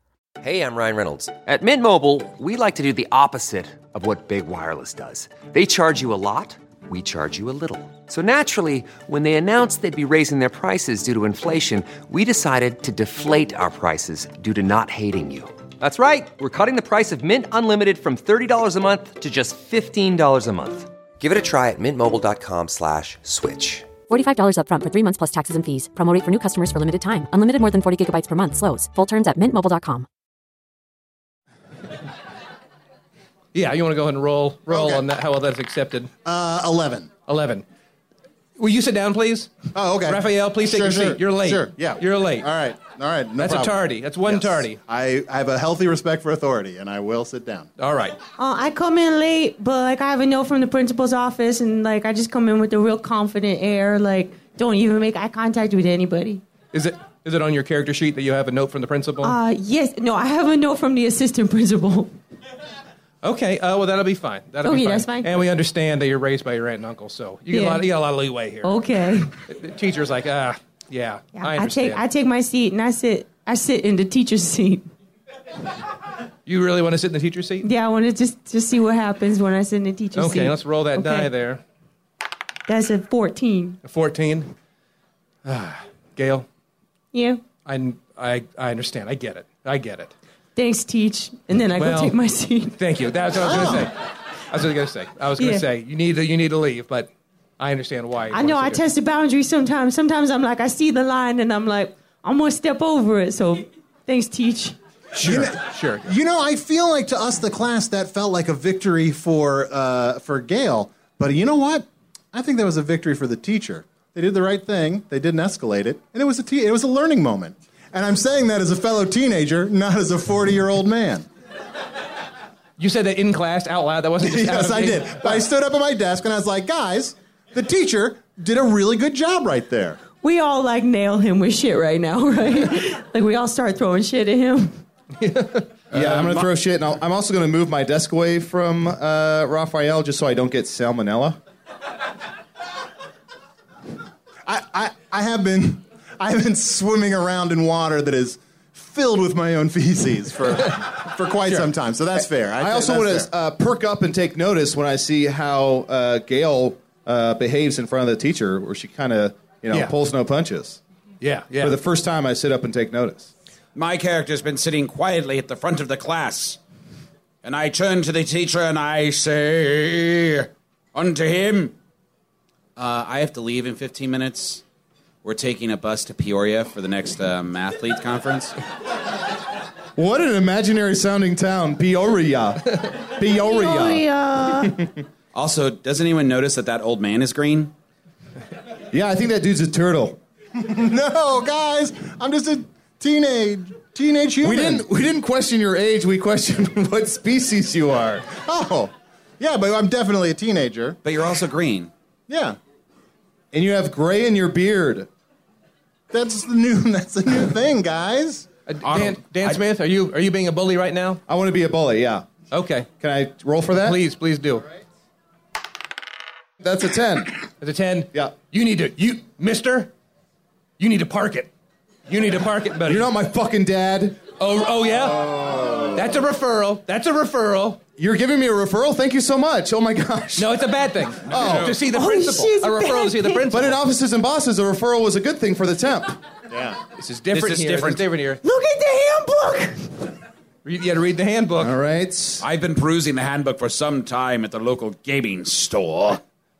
Hey, I'm Ryan Reynolds. At Mint Mobile, we like to do the opposite of what Big Wireless does. They charge you a lot, we charge you a little. So naturally, when they announced they'd be raising their prices due to inflation, we decided to deflate our prices due to not hating you. That's right. We're cutting the price of Mint Unlimited from $30 a month to just $15 a month. Give it a try at mintmobile.com slash switch. $45 upfront for three months plus taxes and fees. Promo rate for new customers for limited time. Unlimited more than 40 gigabytes per month. Slows. Full terms at mintmobile.com. Yeah, you want to go ahead and roll, roll Okay. on that, how well that's accepted. Uh, Eleven. 11. Will you sit down, please? Oh, okay. Raphael, please take Sure, your sure, seat. You're late. Sure, yeah. You're late. All right, all right. No That's a problem. tardy. That's one Yes. tardy. I, I have a healthy respect for authority, and I will sit down. All right. Uh, I come in late, but like I have a note from the principal's office, and like I just come in with a real confident air, like don't even make eye contact with anybody. Is it is it on your character sheet that you have a note from the principal? Uh, yes, no, I have a note from the assistant principal. okay. Uh, well, that'll be fine. That'll be Okay, fine. that's fine. And we understand that you're raised by your aunt and uncle, so you get, a, Yeah. lot, you get a lot of leeway here. Okay, The teacher's like, ah, yeah, I understand. take I take my seat and I sit I sit in the teacher's seat. you really want to sit in the teacher's seat? Yeah, I want to just just see what happens when I sit in the teacher's okay, seat. let's roll that die Okay. there. That's a fourteen. A 14. Ah, Gail, Yeah, I, I, I understand. I get it. I get it. thanks, teach. And then I Well- go take my seat. Oh. Thank you. That's what I was going to say. I was going to say. I was going to Yeah. say you need to you need to leave, but I understand why. you I wanna know sit I here. test the boundaries sometimes. Sometimes I'm like I see the line and I'm like I'm gonna step over it. So thanks, teach. Sure, sure. You know, I feel like to us, the class, that felt like a victory for uh, for Gail. But you know what? I think that was a victory for the teacher. They did the right thing. They didn't escalate it, and it was a te- it was a learning moment. And I'm saying that as a fellow teenager, not as a 40 year old man. You said that in class out loud. That wasn't. Just out yes, of I me. did. But I stood up at my desk and I was like, guys, the teacher did a really good job right there. we all like nail him with shit right now, right? like we all start throwing shit at him. Yeah, Uh, I'm gonna throw shit, and I'll, I'm also gonna move my desk away from uh, Raphael just so I don't get salmonella. I, I, I have been I have been swimming around in water that is filled with my own feces for for quite some time. So that's fair. I also want to uh, perk up and take notice when I see how uh, Gail uh, behaves in front of the teacher, where she kind of you know Yeah. pulls no punches. Yeah, yeah. For the first time, I sit up and take notice. My character's been sitting quietly at the front of the class. And I turn to the teacher and I say unto him, uh, I have to leave in 15 minutes. We're taking a bus to Peoria for the next uh, mathlete conference. What an imaginary sounding town, Peoria. Peoria. uh, Also, does anyone notice that that old man is green? Yeah, I think that dude's a turtle. no, guys, I'm just a teenage teenage human. We didn't we didn't question your age, we questioned what species you are. Oh, yeah, but I'm definitely a teenager. But you're also green. Yeah, And you have gray in your beard. that's the new that's the new thing, guys. Uh, Dan, Dan Smith, are you are you being a bully right now? I want to be a bully, yeah. Okay, Can I roll for that? please, please do. That's a 10. As a ten, Yeah. You need to, you Mister, you need to park it. You need to park it, buddy. You're not my fucking dad. oh, oh yeah. That's a referral. That's a referral. You're giving me a referral? Thank you so much. Oh my gosh. No, it's a bad thing. Oh. to see the Oh, principal. she's A referral to see the bad. principal. But in offices and bosses, a referral was a good thing for the temp. this is different This is here. different. This is different here. Look at the handbook. Read- You had to read the handbook. All right. I've been perusing the handbook for some time at the local gaming store.